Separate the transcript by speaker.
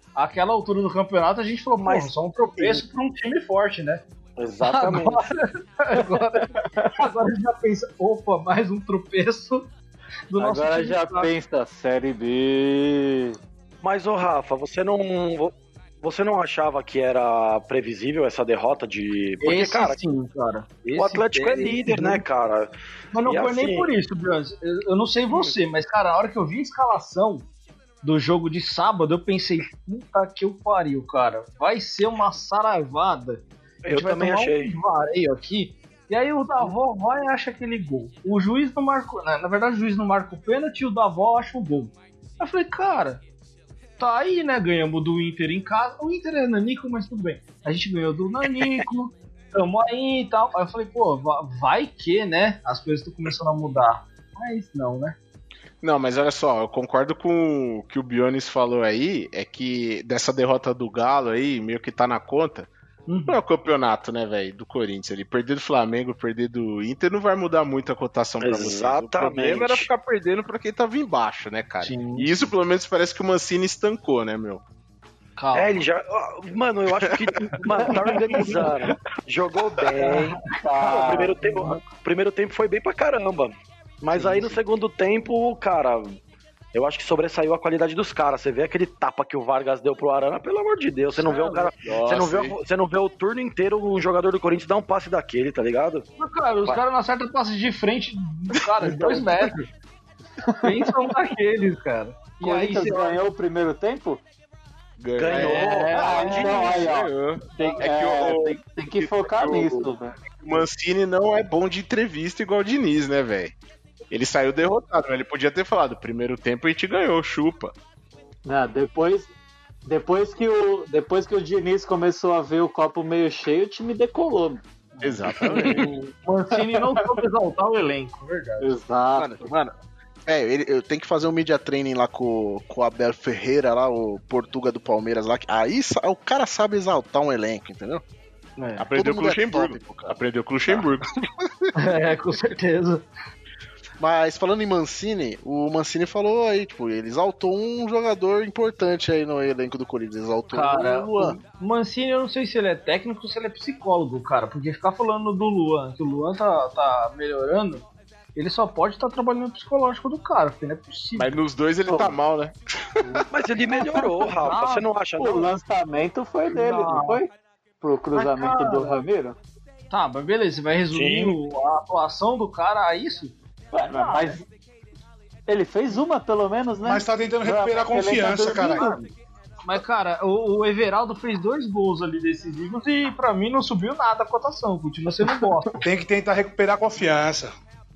Speaker 1: Aquela altura do campeonato a gente falou, mas
Speaker 2: Mas-
Speaker 1: só um tropeço pra um time forte, né? Ah,
Speaker 2: Exatamente.
Speaker 1: Agora, agora já pensa, opa, mais um tropeço do nosso
Speaker 3: Agora
Speaker 1: time. tá-
Speaker 3: já pensa, Série B.
Speaker 2: Mas, ô Rafa, você não. Você não achava que era previsível essa derrota de. Porque,
Speaker 1: Esse
Speaker 2: cara,
Speaker 1: sim, cara. Esse
Speaker 2: o Atlético é
Speaker 1: tem-
Speaker 2: líder, né, cara?
Speaker 1: Mas não
Speaker 2: E
Speaker 1: foi nem
Speaker 2: assim-
Speaker 1: por isso, Brans. Eu, eu não sei você, mas, cara, a hora que eu vi a escalação do jogo de sábado, eu pensei, puta que eu pariu, cara. Vai ser uma saravada. A gente
Speaker 2: Eu
Speaker 1: vai
Speaker 2: também
Speaker 1: tomar
Speaker 2: achei.
Speaker 1: Um vareio aqui. E aí o Davó vai e acha aquele gol. O juiz não marcou. né, Na verdade, o juiz não marca o pênalti e o Davó acha o gol. Aí eu falei, cara, tá aí, né? Ganhamos do Inter em casa. O Inter é Nanico, mas tudo bem. A gente ganhou do Nanico, tamo aí e tal. Aí eu falei, pô, va- vai que, né? As coisas estão começando a mudar. Mas não, né?
Speaker 4: Não, mas olha só, eu concordo com o que o Bionis falou aí, é que dessa derrota do Galo aí, meio que tá na conta.
Speaker 1: Uhum.
Speaker 4: Não é o campeonato, né, velho, do Corinthians. Ele perder do Flamengo, perder do Inter, não vai mudar muito a cotação pra vocês. O problema
Speaker 2: Exatamente.
Speaker 4: era ficar perdendo pra quem tava embaixo, né, cara?
Speaker 1: Sim.
Speaker 4: E isso, pelo menos, parece que o Mancini estancou, né, meu?
Speaker 1: Calma.
Speaker 2: É, ele já. ah, Mano, eu acho que. Mano, tá organizando. Jogou bem. tá. Pô, Ah, o primeiro, tempo, o primeiro tempo foi bem pra caramba. Mas aí no segundo tempo, cara. Eu acho que sobressaiu a qualidade dos caras. Você vê aquele tapa que o Vargas deu pro Arana, pelo amor de Deus. Você não vê o cara.
Speaker 4: Nossa,
Speaker 2: você, não vê,
Speaker 4: hein?
Speaker 2: o- você não vê o turno inteiro um jogador do Corinthians dar um passe daquele, tá ligado?
Speaker 1: Mas, cara, os caras não acertam passe de frente, cara, de dois metros. Pensam naqueles, cara. é E aí,
Speaker 3: Corinthians
Speaker 1: sei lá,
Speaker 3: ganhou o primeiro tempo?
Speaker 2: Ganhou.
Speaker 3: É,
Speaker 2: Ah,
Speaker 3: então, aí, ó.
Speaker 4: Ganhou.
Speaker 3: Tem,
Speaker 4: É que
Speaker 3: é,
Speaker 4: o-
Speaker 3: tem- tem que focar
Speaker 4: o-
Speaker 3: nisso, velho.
Speaker 4: O Mancini não é bom de entrevista igual o Diniz, né, velho? Ele saiu derrotado, mas ele podia ter falado: primeiro tempo a gente ganhou, chupa.
Speaker 3: Não, Né, depois, depois, que o, depois que o Diniz começou a ver o copo meio cheio, o time decolou.
Speaker 4: Exatamente.
Speaker 1: é O Mancini não soube exaltar o elenco, verdade.
Speaker 5: Exato. Mano, mano, é, ele, eu tenho que fazer um media training lá com, com o Abel Ferreira, lá, o Portuga do Palmeiras lá. que- Aí sa- o cara sabe exaltar um elenco, entendeu?
Speaker 4: Aprendeu
Speaker 5: Todo
Speaker 4: com o
Speaker 5: mundo é Tá.
Speaker 4: Luxemburgo. Aprendeu com o Luxemburgo.
Speaker 1: É, com certeza.
Speaker 5: Mas falando em Mancini, o Mancini falou aí, tipo, ele exaltou um jogador importante aí no elenco do Corinthians. Exaltou
Speaker 1: Cara,
Speaker 5: o
Speaker 1: o
Speaker 5: Luan.
Speaker 1: Mancini, eu não sei se ele é técnico ou se ele é psicólogo, cara. Porque ficar falando do Luan, que o Luan tá, tá melhorando, ele só pode estar trabalhando no psicológico do cara, porque não é possível.
Speaker 4: Mas nos dois ele tá mal, né?
Speaker 2: Mas ele melhorou, Rafa. Você não acha,
Speaker 3: O
Speaker 2: não?
Speaker 3: lançamento foi dele, não,
Speaker 1: Não.
Speaker 3: foi? Pro cruzamento
Speaker 1: Mas, cara,
Speaker 3: do Ramiro?
Speaker 1: Tá, mas beleza, você vai resumir
Speaker 3: Sim.
Speaker 1: o- a atuação do cara a isso?
Speaker 3: Ué, mas ele fez uma pelo menos, né?
Speaker 6: Mas tá tentando recuperar a
Speaker 3: Não, ele tá
Speaker 6: confiança,
Speaker 3: dormindo.
Speaker 6: caralho.
Speaker 1: Mas, cara, o, o Everaldo fez dois gols ali decisivos e pra mim não subiu nada a cotação. Continua sendo bosta.
Speaker 6: Tem que tentar recuperar a confiança.